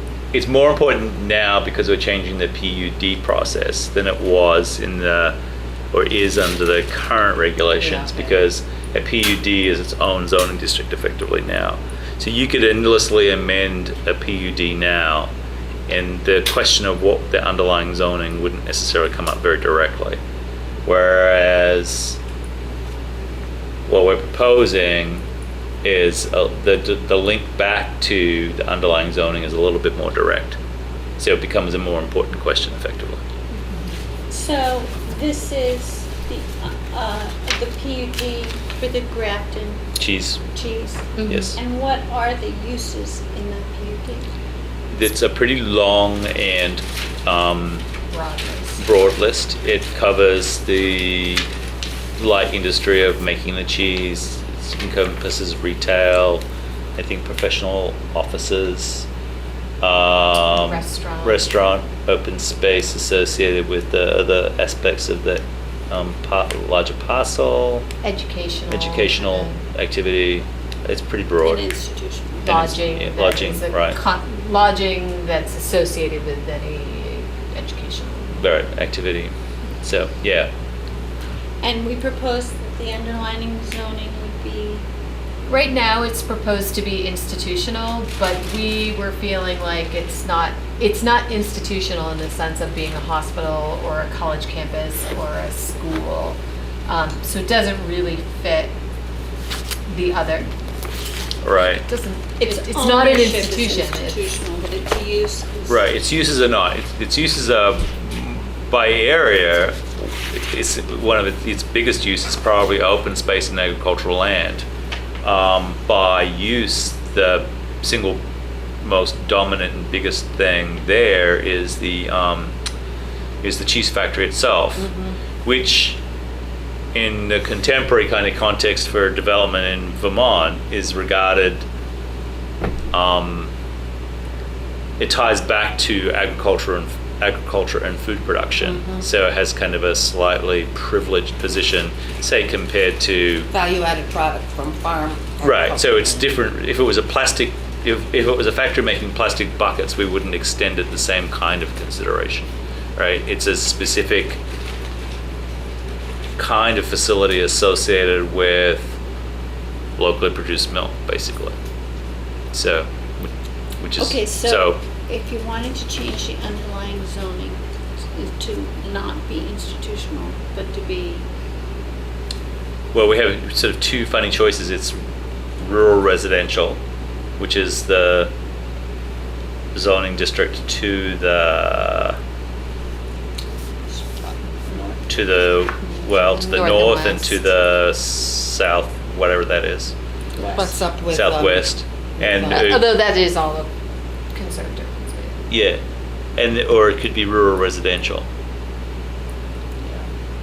it's more important now because we're changing the PUD process than it was in the, or is under the current regulations, Yeah. because a PUD is its own zoning district effectively now. So you could endlessly amend a PUD now, and the question of what the underlying zoning wouldn't necessarily come up very directly. Whereas what we're proposing is uh, the, the link back to the underlying zoning is a little bit more direct. So it becomes a more important question effectively. So this is the, uh, the PUD for the Grafton Cheese, cheese? Mhm. yes. And what are the uses in the PUD? It's a pretty long and um, Rogers. broad list. It covers the light industry of making the cheese, it encompasses retail, I think professional offices, um, Restaurant. restaurant, open space associated with the other aspects of the um, par- larger parcel, Educational. educational and activity. It's pretty broad. An institutional. it's- Lodging. yeah, that lodging, is a right. con- Lodging that's associated with any educational. Right, activity. So, yeah. And we propose that the underlining zoning would be, Right now, it's proposed to be institutional, but we were feeling like it's not, it's not institutional in the sense of being a hospital or a college campus or a school. Um, So it doesn't really fit the other, Right. it doesn't, it's, its it's not an ownership is institution. It's- Institutional, but its use is. Right, its uses are not, its- its uses are by area, it's one of its- its biggest uses probably open space and agricultural land. Um, By use, the single most dominant and biggest thing there is the, um, is the cheese factory itself, which in the contemporary kind of context for development in Vermont is regarded um, it ties back to agriculture and agriculture and food production. Mm-hmm. So it has kind of a slightly privileged position, say compared to value-added product from farm. right. So it's different. If it was a plastic, if, if it was a factory making plastic buckets, we wouldn't extend it the same kind of consideration, right? It's a specific kind of facility associated with locally produced milk, basically. So, wh- which is Okay, so if you wanted to change the underlying zoning to not be institutional, but to be, Well, we have sort of two funny choices. It's rural residential, which is the zoning district to the to the well to the North and north and west. to the south, whatever that is, What's up with? um, southwest, and Uh, Although that is all a conservative. conservative. yeah, and or it could be rural residential,